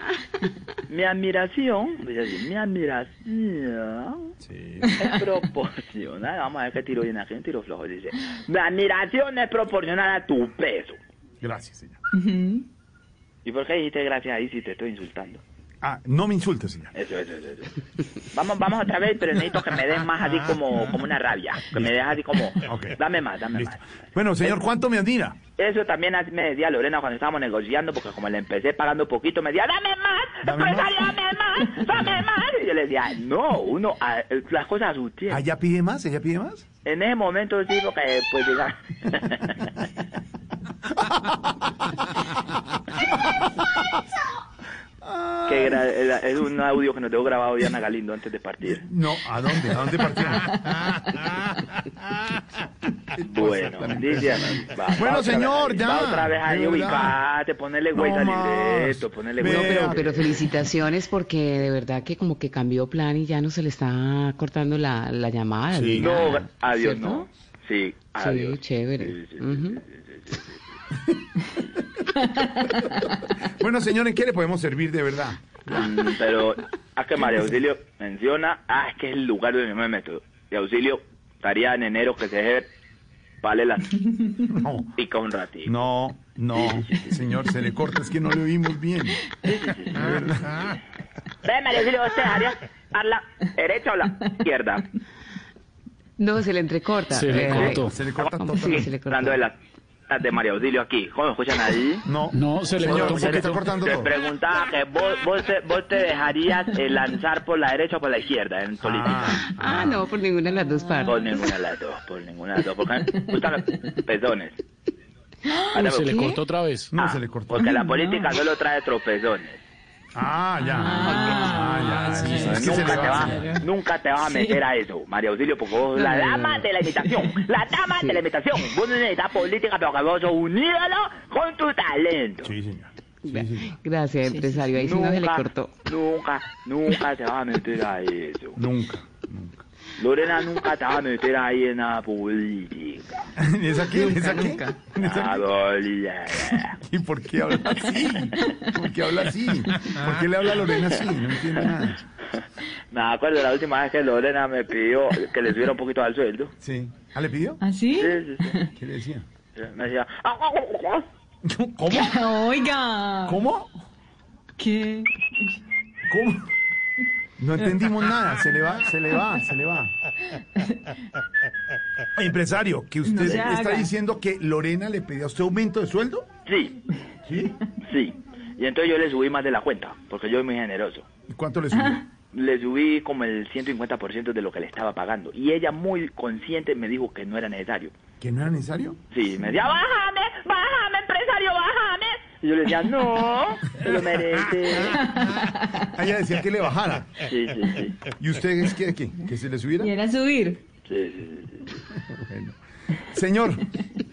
Mi admiración, voy a decir, mi admiración Sí. es proporcional. Vamos a ver qué tiro bien aquí, un tiro flojo. Dice, mi admiración es proporcional a tu peso. Gracias, señor. ¿Y por qué dijiste gracias ahí si te estoy insultando? Ah, no me insulte, señor. Eso, eso, eso. eso. Vamos, vamos otra vez, pero necesito que me des más así como, como una rabia. Que me des así como, Ah, Ok. dame más, dame Listo. más. Bueno, señor, ¿cuánto me admira? Eso también así me decía Lorena cuando estábamos negociando, porque como le empecé pagando poquito, me decía, dame más, Dame empresario, más". dame más, dame más. Y yo le decía, no, uno, a- las cosas a su tiempo. Ah, ¿ya pide más? ¿Ella pide más? En ese momento sí, porque pues diga... que gra- era- es un audio que nos dejó grabado Diana Galindo antes de partir. No, ¿a dónde? ¿A dónde partimos? Bueno, dice así, va, va Pues Bueno, otra señor, vez, ya. Va otra vez ahí De verdad. ubicate, ponerle No huella más. al libreto, ponerle Vea. No, huella. pero, pero felicitaciones porque de verdad que como que cambió plan y ya no se le está cortando la, la llamada. ni Sí. No, nada, adiós, ¿cierto? no. Sí, Sí, adiós. chévere. Sí, sí, sí, Ujú. sí, sí, sí, sí. Bueno, señor, ¿en qué le podemos servir de verdad? Mm, Pero, ¿a que María Auxilio menciona? Ah, es que es el lugar donde me meto. Y Auxilio estaría en enero que se deje vale la No, pica un ratito. no, no, señor, se le corta, es que no le oímos bien. Ve, María Auxilio, usted haría a la derecha o la izquierda. No, se le entrecorta. Se le Eh, cortó. Se le corta todo. Sí, se le cortó. Hablando de las las de María Auxilio aquí. ¿Cómo escuchan ahí? No, No, se le señor, cortó un se le está poquito. cortando Te todo. preguntaba que vos, vos, te, vos te dejarías eh, lanzar por la derecha o por la izquierda en política. Ah, Ah, no, por ninguna de las dos Por partes. ninguna de las dos, por ninguna de las dos. Porque a mí me gustan los pezones. Uy, se le cortó otra vez. no, Ah, se le cortó. Porque la política solo trae tropezones. Ah, ya. Ah, ya. sí, Es que sí, se nunca, le te va. vas, nunca te vas a meter a eso, María Auxilio, porque vos la dama de la imitación, la dama de la imitación. Vos no necesitas política, pero que vos sos un ídolo con tu talento. Sí, señor. Sí, sí, sí. Gracias, empresario. Ahí sí no se le cortó. nunca, nunca te vas a meter a eso. Nunca, nunca. Lorena nunca te vas a meter ahí en la política. Ah, ¿Es aquí? ¿Es aquí? ¿Es La aquí? política. ¿Y por qué habla así? ¿Por qué habla así? ¿Por qué le habla a Lorena así? No entiendo nada. Me acuerdo la última vez que Lorena me pidió que le subiera un poquito al sueldo. Sí. ¿Ah, le pidió? ¿Así? Sí, sí, sí. ¿Qué le decía? Me decía, "Ah, ¿Cómo? Oiga. ¿Cómo? ¿Qué? ¿Cómo? No entendimos nada, se le va, se le va, se le va. Empresario, que usted se está haga. diciendo que Lorena le pedía a usted aumento de sueldo. sí, ¿Sí? sí. Y entonces yo le subí más de la cuenta, porque yo soy muy generoso. ¿Y cuánto le subió? Le subí como el 150% de lo que le estaba pagando. Y ella muy consciente me dijo que no era necesario. ¿Que no era necesario? Sí, me decía, bájame, bájame, empresario, bájame. Y yo le decía, no, te lo mereces. Ah, Ella decía que le bajara. Sí, sí, sí. ¿Y usted es que, que, que se le subiera? ¿Y era subir? sí, sí, sí. Bueno. Señor,